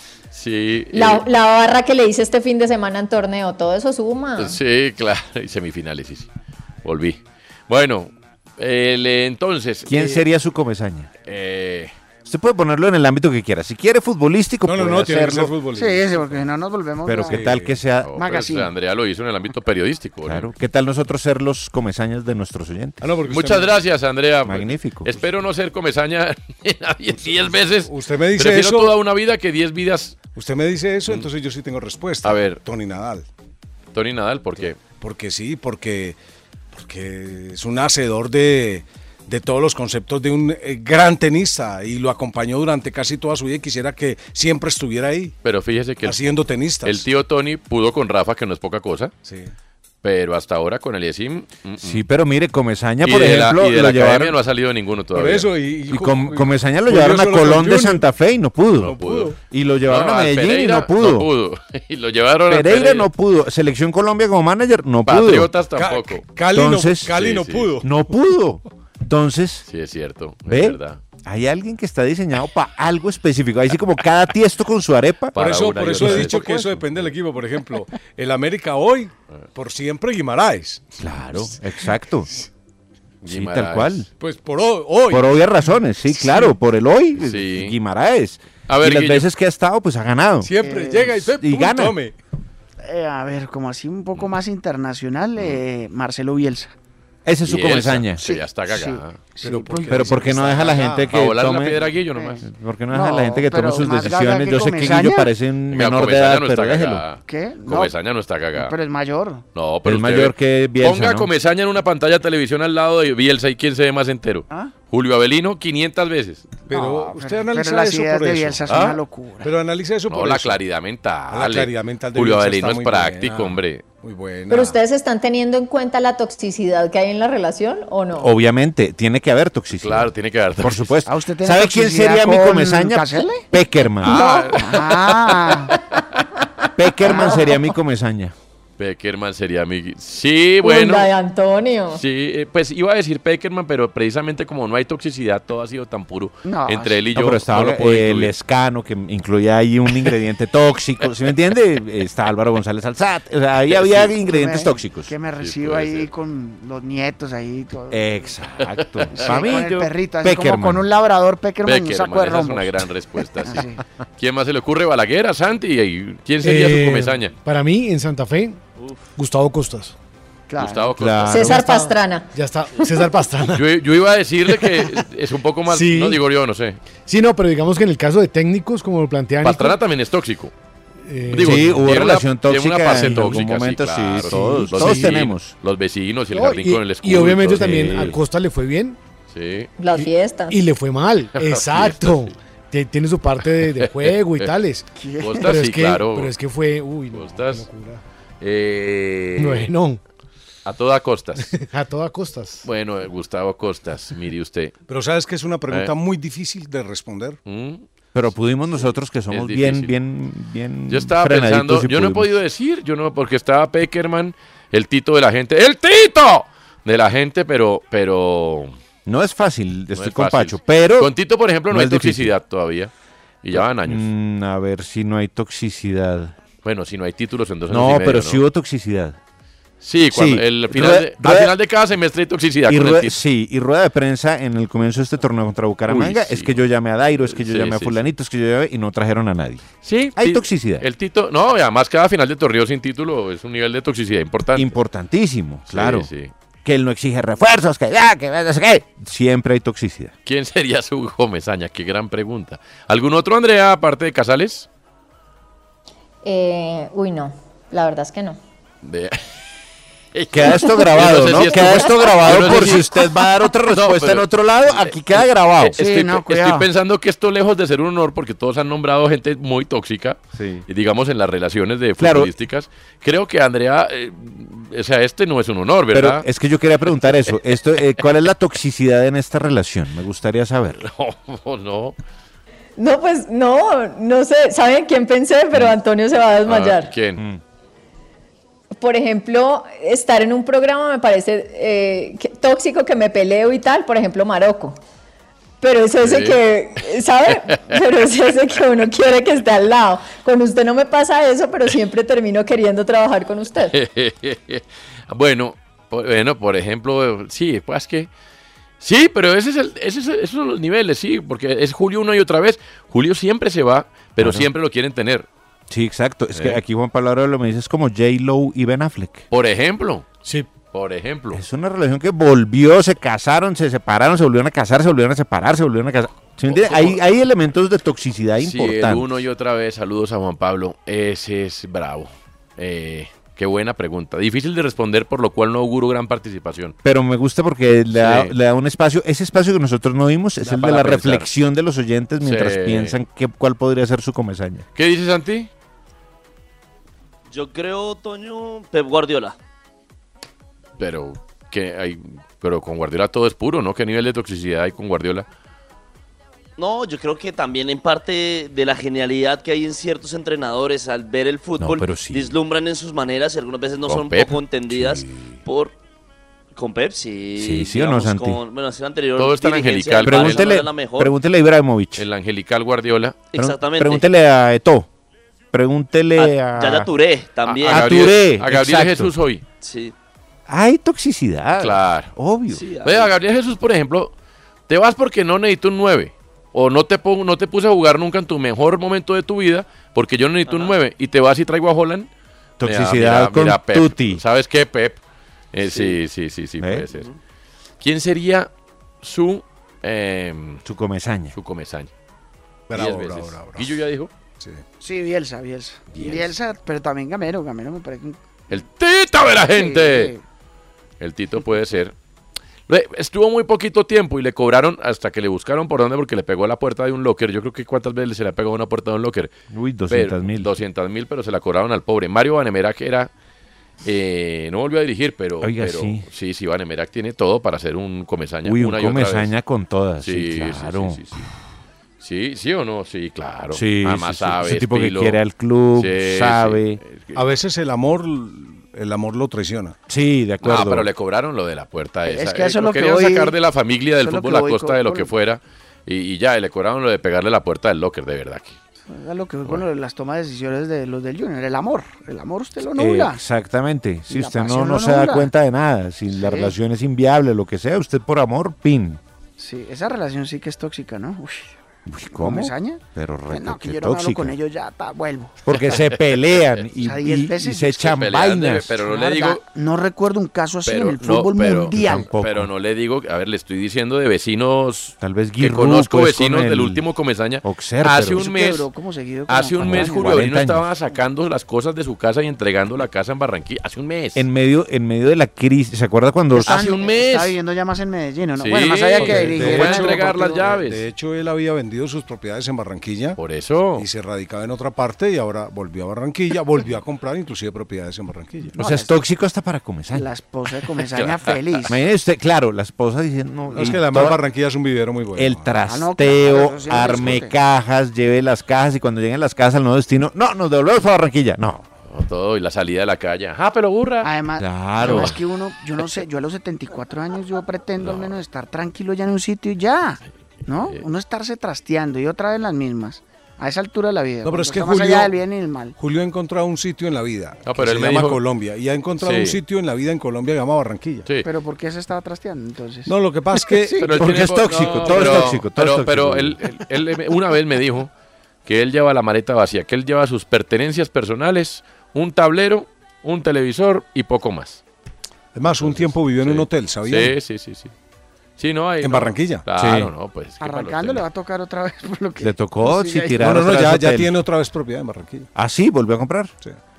Sí, La, eh, la barra que le hice este fin de semana en torneo, todo eso suma. Pues sí, claro. Y semifinales, sí, sí. Volví. Bueno, el, eh, entonces. ¿Quién eh, sería su comezaña? eh, Usted puede ponerlo en el ámbito que quiera. Si quiere futbolístico, no, Sí, sí, porque si no nos volvemos. Pero a- qué tal que sea... no, pero pues, Andrea lo hizo en el ámbito periodístico. ¿no? Claro, ¿Qué tal nosotros ser los comezañas de nuestros Ah, oyentes? Muchas gracias, Andrea. Magnífico. Espero no ser comezaña de nadie 10 veces. Usted me dice Prefiero eso. toda una vida que 10 vidas. Mm. Usted me dice eso, entonces yo sí tengo respuesta. A ver. Tony Nadal. Tony Nadal, ¿por qué? Porque sí, porque, porque es un hacedor de, de todos los conceptos de un eh, gran tenista y lo acompañó durante casi toda su vida y quisiera que siempre estuviera ahí, Pero fíjese que el, haciendo tenistas. el tío Tony pudo con Rafa, que no es poca cosa. Pero hasta ahora con el Yesim. mm, Sí, pero mire, Comesaña, Y por de la- ejemplo, y de lo la llevaron- academia no ha salido ninguno Por todavía. eso, y, Y Com- Comesaña lo llevaron a Curioso lo Colón del de Junior. Santa Fe y no pudo. pudo. Y lo llevaron No, a Medellín Pereira y no pudo. Y lo llevaron a Pereira, no pudo. Selección Colombia como manager no pudo. Patriotas tampoco. Cali no- Cali Sí, no sí. pudo. No pudo. Entonces, Sí, es cierto. es ¿ve? verdad. Hay alguien que está diseñado para algo específico. Ahí sí como cada tiesto con su arepa. Por eso, por eso he dicho que eso depende del equipo. Por ejemplo, el América hoy, Ah. por siempre Guimaraes. Claro, exacto. Sí, Guimaraes. tal cual. Pues por ho- hoy. Por obvias razones, sí, claro, por el hoy, eh, Guimaraes. A ver, y las Guille. veces que ha estado, pues ha ganado. Siempre llega y se y gana. Eh, a ver, como así un poco más internacional, eh, Marcelo Bielsa. Mm. Ese es su Bielsa, comezaña. que ya está cagada. Pero ¿por qué Eh, Pero ¿por qué no deja a la gente que A volar tome... la piedra Guillo nomás. ¿Por qué no deja a No, la gente que tome pero sus más gaga decisiones? que Yo sé que Comesaña. Guillo parece un Venga, menor de Comesaña edad, no está pero déjelo. cagada. ¿Qué? No. Comesaña no está cagada. Pero es mayor. No, pero Es usted mayor ve- que Bielsa, Ponga ¿no? Comesaña en una pantalla de televisión al lado de Bielsa y quién se ve más entero. Julio Avelino 500 veces. Pero No, usted pero- analiza pero las eso ideas por de eso. Bielsa son una locura. Pero analiza eso ¿Ah? No, por la eso. Ah, claridad mental. La claridad mental de Julio Bielsa Avelino está es muy práctico, buena. hombre. Muy buena. ¿Pero ustedes están teniendo en cuenta la toxicidad que hay en la relación o no? Obviamente, tiene que haber toxicidad. Claro, tiene que haber Por supuesto. ¿A usted tiene ¿Sabe quién toxicidad sería mi con comesaña? Casele? Peckerman. Ah. Peckerman sería mi comesaña. Peckerman sería mi... Sí, bueno. La de Antonio. Sí, eh, pues iba a decir Peckerman, pero precisamente como no hay toxicidad, todo ha sido tan puro No, entre él y yo. pero estaba no lo puedo el incluir. escano que incluía ahí un ingrediente tóxico, ¿sí me entiende? Está Álvaro González Alzat, o sea, ahí había ingredientes Que me- tóxicos. Que me recibo ahí con los nietos ahí. Todo. Exacto. Sí, Pa' mí, con el yo- perrito, así Peckerman. como con un labrador Peckerman, y un Peckerman, saco de esa es rombo. una gran respuesta. sí. ¿Quién más se le ocurre? Balaguer, a Santi. ¿Y ¿Quién sería Eh, su comezaña? Para mí, en Santa Fe, Gustavo Costas. Gustavo Ah, Costa. César Pastrana. Ya está, César Pastrana. Yo, yo iba a decirle que es un poco más. Sí. No digo yo, no sé. Sí, no, pero digamos que en el caso de técnicos, como lo plantean. Pastrana también es tóxico. Eh, sí, tiene hubo una- relación tiene tóxica Una fase en algún tóxica, momento, sí, claro, todos- los todos vecinos, tenemos. Los vecinos y el No, jardín y, con el escudo. y obviamente todo. también Sí, a Costa le fue bien Sí. Las fiestas. y le fue mal. Exacto. Tie- Tiene su parte de, de juego y tales. Costa pero, es sí, que, claro. pero es que fue. Uy, no, Costas. Eh, Bueno. A toda costas. a todas costas. Bueno, eh, Gustavo Costas, mire usted. Pero sabes que es una pregunta Eh. ¿Mm? muy difícil de responder. Pero pudimos nosotros que Es somos difícil. bien, bien, bien. Yo estaba frenaditos pensando, y yo no he pudimos. podido decir, yo no, porque estaba Peckerman, el Tito de la gente, ¡el Tito! De la gente, pero, pero. No es fácil, estoy es con fácil. Pacho, pero. Con Tito, por ejemplo, no, no hay es difícil. toxicidad todavía. Y ya van años. Mm, a ver si no hay toxicidad. Bueno, si no hay títulos, entonces. No, pero sí sí hubo toxicidad. Sí, cuando Sí, el rue- final de, al rue- final de cada semestre hay toxicidad Y con el rueda, Tito. sí, y rueda de prensa en el comienzo de este torneo contra Bucaramanga. Uy, sí. Es que yo llamé a Dairo, es que yo Sí, llamé a sí, Fulanito, es que yo llamé y no trajeron a nadie. Sí, Hay ti- toxicidad. El Tito, no, y además cada final de torneo sin título es un nivel de toxicidad importante. Importantísimo, claro. Sí, sí. Que él no exige refuerzos, que ya, que no sé qué. Siempre hay toxicidad. ¿Quién sería su Gomezaña? Qué gran pregunta. ¿Algún otro, Andrea, aparte de Casales? Eh, uy, no. La verdad es que no. De- Queda esto grabado, Yo no sé ¿no? si esto queda fue- esto grabado Yo no sé por si- si usted va a dar otra No, respuesta pero- en otro lado, aquí queda grabado. Eh, estoy, estoy pensando que esto lejos de ser un honor, porque todos han nombrado gente muy tóxica, y digamos en las relaciones de Claro. futbolísticas. Creo que Andrea, eh, o sea, este no es un honor, Pero ¿verdad? es que yo quería preguntar eso. Esto, eh, ¿Cuál es la toxicidad en esta relación? Me gustaría saberlo. No, no. No, pues no, no sé, ¿saben quién pensé? Pero Antonio se va a desmayar. Ah, ¿Quién? Por ejemplo, estar en un programa me parece eh, que- tóxico que me peleo y tal, por ejemplo, Maroco. Pero es ese Sí. que, ¿sabe? Pero es ese que uno quiere que esté al lado. Con usted no me pasa eso, pero siempre termino queriendo trabajar con usted. Mm. bueno, po- bueno, por ejemplo, eh, sí, pues que. Sí, pero ese es el, ese es- esos son los niveles, sí, porque es Julio una y otra vez. Julio siempre se va, pero Claro. siempre lo quieren tener. Sí, exacto. Es Eh. que aquí Juan Pablo Arevalo me dice es como J. Lowe y Ben Affleck. Por ejemplo. Sí. Por ejemplo. Es una relación que volvió, se casaron, se separaron, se volvieron a casar, se volvieron a separar, se volvieron a casar. ¿Sí me entiende? ¿Cómo? Hay, hay elementos de toxicidad Sí, el importantes. uno y otra vez, saludos a Juan Pablo. Ese es bravo. Eh, qué buena pregunta. Difícil de responder, por lo cual no auguro gran participación. Pero me gusta porque le da, Sí. le da un espacio. Ese espacio que nosotros no vimos es Da el de para la pensar. reflexión de los oyentes mientras Sí. piensan qué- cuál podría ser su comezaña. ¿Qué dices, Santi? Yo creo, Toño, Pep Guardiola. Pero, que hay, pero con Guardiola todo es puro, ¿no? ¿Qué nivel de toxicidad hay con Guardiola? No, yo creo que también en parte de la genialidad que hay en ciertos entrenadores al ver el fútbol, pero sí. vislumbran en sus maneras y algunas veces no Con son Pep, poco entendidas por... Con Pep, sí. Sí, sí o no, digamos, Santi. con- bueno, es el anterior Todo es tan dirigencia angelical. del Barcelona, no era la mejor. pregúntele a Ibrahimovic. El angelical Guardiola. Pre- Exactamente. Pregúntele a Eto. Pregúntele a. Yaya Touré también. A, a Gabriel- Touré. a Gabriel exacto. Jesús hoy. Sí. Hay toxicidad. Claro. Obvio. Ve, a Gabriel Jesús, por ejemplo, te vas porque no necesito un 9. O no te, pon- no te puse a jugar nunca en tu mejor momento de tu vida porque yo no necesito un 9. Y te vas y traigo a Holland. Toxicidad con Pep. Tutti. ¿Sabes qué, Pep? Eh, sí, sí, sí, sí, puede ser. ¿Quién sería su... em, su comezaña. Su comezaña. Bravo, bravo, Diez veces. bravo, bravo. Guillo ya dijo. Sí, Bielsa, Bielsa. Bielsa. Bielsa, pero también Gamero. Gamero me parece un El Tito de la gente. Sí. El Tito puede ser. Ve, Estuvo muy poquito tiempo y le cobraron hasta que le buscaron por dónde porque le pegó a la puerta de un locker. Yo creo que cuántas veces se le ha pegado a una puerta de un locker. Uy, 200 mil. 200 mil, pero se la cobraron al pobre. Mario Vanemerac era... eh, no volvió a dirigir, pero, Oiga, pero sí. sí, sí, Vanemerac tiene todo para ser un comezaña. Uy, un una y otra vez. comezaña con todas. Sí, Sí, sí, claro. sí, sí, sí. Sí, sí o no, sí, claro. Sí, Además sí, sí. sabe, Es un tipo que Spilo. quiere al club, Sí, sabe. A veces el amor, el amor lo traiciona. Sí, de No, Ah, pero le cobraron lo de la puerta Es esa. que eso Eh, es lo que querían voy- sacar de la familia del eso es lo fútbol que a voy costa con- de lo con- que fuera. Y, y ya, y le cobraron lo de pegarle la puerta del locker, de verdad. que- Haga lo que fue con las tomas de decisiones de los del Junior. El amor. El amor usted Eh, lo nubla. Exactamente. Si La usted no, pasión no lo se da nubla. cuenta de nada, si la Sí. relación es inviable, lo que sea, usted por amor, pin. Sí, esa relación sí que es tóxica, ¿no? Uy, ¿Cómo? ¿Comezaña? Pero Pues no, que requete yo no hablo tóxica. con ellos ya, pa, vuelvo. Porque se pelean y, O sea, diez y- y veces se es que echan pelean de- vainas. pero no le La digo- verdad, No recuerdo un caso así en el fútbol pero, mundial. pero no le digo, a ver, le estoy diciendo de vecinos Tal vez que Giroud, conozco pues, con vecinos del el último Comezaña. Oxer, hace pero- un Eso mes, quebró como seguido como hace un como mes años, Julio Avelino 40 años. estaba sacando las cosas de su casa y entregando la casa en Barranquilla. Hace un mes. En medio, en medio de la crisis, ¿se acuerda cuando Están- hace un mes. Ah, Estaba viviendo ya más en Medellín, ¿o ¿no? Sí, bueno, más allá porque que voy a dirigiera. entregar las llaves. De hecho, él había vendido sus propiedades en Barranquilla. Por eso. Y se radicaba en otra parte y ahora volvió a Barranquilla, volvió a comprar inclusive propiedades en Barranquilla. O sea, es tóxico hasta para Comesaña. La esposa de Comesaña Claro. feliz. Imagínese usted, claro, la esposa diciendo... No, es que además Barranquilla es un vivero muy Ah, bueno. El no, claro, trasteo, eso sí no arme discute. cajas, lleve las cajas y cuando lleguen las cajas al nuevo destino, no, nos devolvemos para Barranquilla. No, No, todo, y la salida de la calle. Ajá, pero burra. Además, Claro. además que uno, yo no sé, yo a los 74 años yo pretendo al menos estar tranquilo ya en un sitio y ya, ¿no? Uno estarse trasteando y otra vez las mismas, a esa altura de la vida. No, pero cuando es que está Más allá Julio- del bien y del mal. Julio ha encontrado un sitio en la vida No, que pero él se me llama dijo- Colombia y ha encontrado Sí. un sitio en la vida en Colombia que se llama Barranquilla. Pero ¿por qué se estaba trasteando entonces? No, lo que pasa es que- Sí. Pero él Porque tiene es po- tóxico, todo es tóxico, todo pero, es tóxico. pero él, él- él una vez me dijo que él lleva la maleta vacía, que él lleva sus pertenencias personales, un tablero, un televisor y poco más. Además, un tiempo vivió en un hotel, Sí, ¿sabía? sí, sí, sí. Sí, no, ahí ¿En no. Barranquilla? Claro, Sí. no, pues. ¿qué palo Arrancando le va a tocar otra vez por lo que... Le tocó, Sí, sí, ahí. tirar No, no, no, otra vez ya, ya hotel. tiene otra vez propiedad en Barranquilla. ¿Ah, sí? ¿Volvió a comprar? Sí.